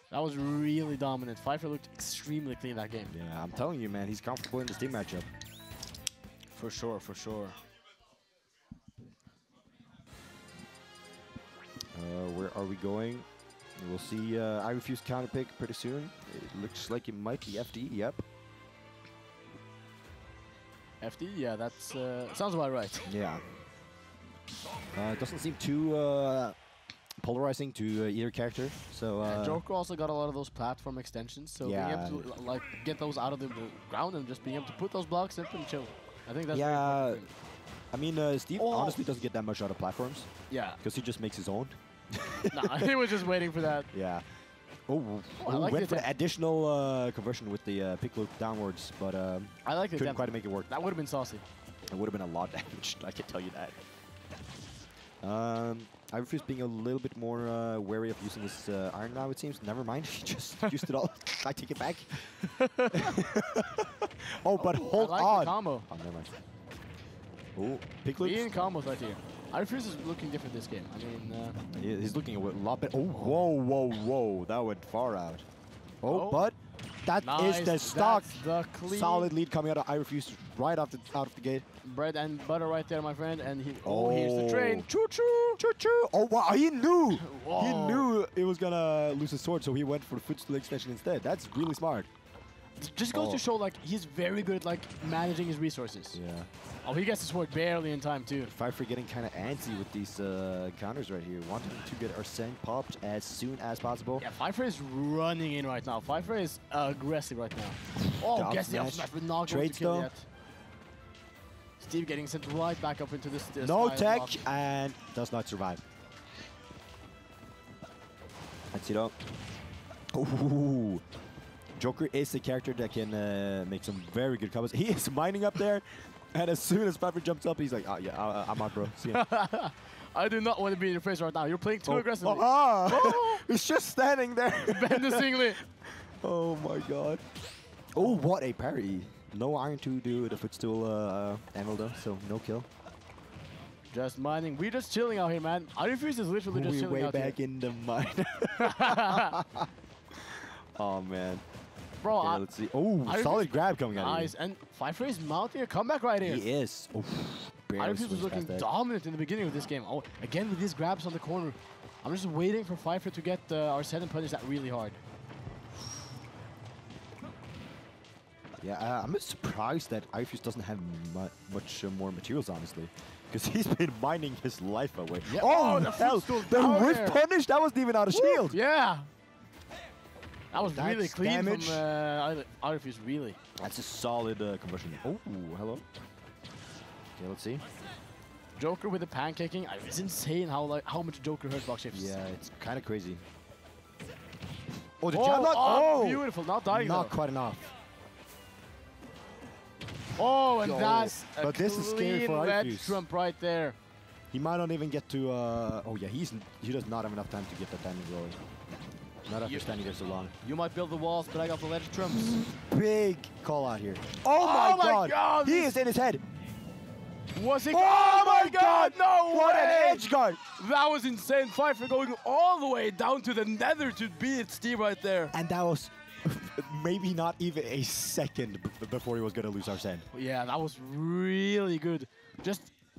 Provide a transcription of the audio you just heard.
That was really dominant. Faifre looked extremely clean that game. Yeah, I'm telling you, man, he's comfortable in this team matchup. For sure, for sure. Uh, where are we going? We'll see uh, iRefuse counter pick pretty soon. It looks like it might be FD, yep. FD, yeah, that's uh, sounds about right. Yeah. Uh, it doesn't seem too uh, polarizing to uh, either character, so uh, and Joker also got a lot of those platform extensions, so being Yeah. able to like get those out of the ground and just being able to put those blocks in and chill. I think that's Yeah. I mean, uh, Steve Oh. honestly doesn't get that much out of platforms Yeah. because he just makes his own. nah, he was just waiting for that. Yeah. Oh, Oh, I like went for the additional uh, conversion with the uh, pick loop downwards, but um, I like couldn't attempt. quite make it work. That would have been saucy. It would have been a lot of damage, I can tell you that. Um, iRefuse being a little bit more uh, wary of using his uh, iron now, it seems. Never mind, he just used it all. I take it back. oh, but hold I like on. the combo. Oh, never mind. Oh, loops. Being combos right here. iRefuse is looking different this game. I mean, uh, He- He's looking a lot better. Oh, whoa, whoa, whoa. That went far out. Oh, Oh. but that is nice. the stock. The Solid lead coming out of iRefuse right off the, out of the gate. bread and butter right there, my friend. And he, oh, here's the oh. train. Oh. Choo choo. Choo choo. Oh, wow. He knew. He knew it was going to lose his sword, so he went for the footstool extension instead. That's really smart. Just goes Oh. to show, like, he's very good at, like, managing his resources. Yeah. Oh, he gets his sword barely in time, too. Faifre getting kind of antsy with these uh, counters right here. Wanting to get Arsene popped as soon as possible. Yeah, Faifre is running in right now. Faifre is aggressive right now. Oh, Down gets the up smash. smash, but not going Trade to kill still. yet. Steve getting sent right back up into this. this No tech block. and does not survive. Let's see though. Ooh. Joker is a character that can uh, make some very good combos. He is mining up there, and as soon as Faifre jumps up, he's like, "Oh yeah, uh, I'm out, bro. See ya." I do not want to be in your face right now. You're playing too Oh, aggressively. Oh, ah! Oh. he's just standing there. Menacingly. oh my god. Oh, what a parry. No iron to do the footstool uh, anvil though, so no kill. Just mining. We're just chilling out here, man. iRefuse is literally just we chilling way out back here. in the mine. oh man. Bro, Okay, I, let's see. Oh, solid grab coming out nice. And Faifre is mounting a comeback right here. He is. Oof, iRefuse was looking dominant in the beginning of this game. Oh, again with these grabs on the corner. I'm just waiting for Faifre to get uh, Arsene and punish that really hard. Yeah, uh, I'm surprised that iRefuse doesn't have mu much uh, more materials, honestly. Because he's been mining his life away. Yeah. Oh, Oh, the hell! The whiff punish! That wasn't even out of shield! Yeah. That was really That's clean damage. from uh, iRefuse, really. That's a solid uh, conversion. Oh, hello. Okay, let's see. Joker with the pancaking. I- It's insane how like how much Joker hurts block shifts. Yeah, it's kind of crazy. Oh, the Oh, jab lock! oh, Oh, beautiful. Not dying not though. quite enough. Oh, and Yo, that's a but this is scary for red iRefuse. trump right there. He might not even get to. Uh, oh yeah, he's he does not have enough time to get that timing rolling. Not after You- standing there so long. You might build the walls, but I got the ledge trumps. Big call out here. Oh, oh my, Oh my god. God, He is in his head. Was he? Oh, oh my god! No What way! an edge guard! That was insane. Faifre going all the way down to the nether to beat Steve right there. And that was maybe not even a second b- before he was gonna lose Arsene. Yeah, that was really good. Just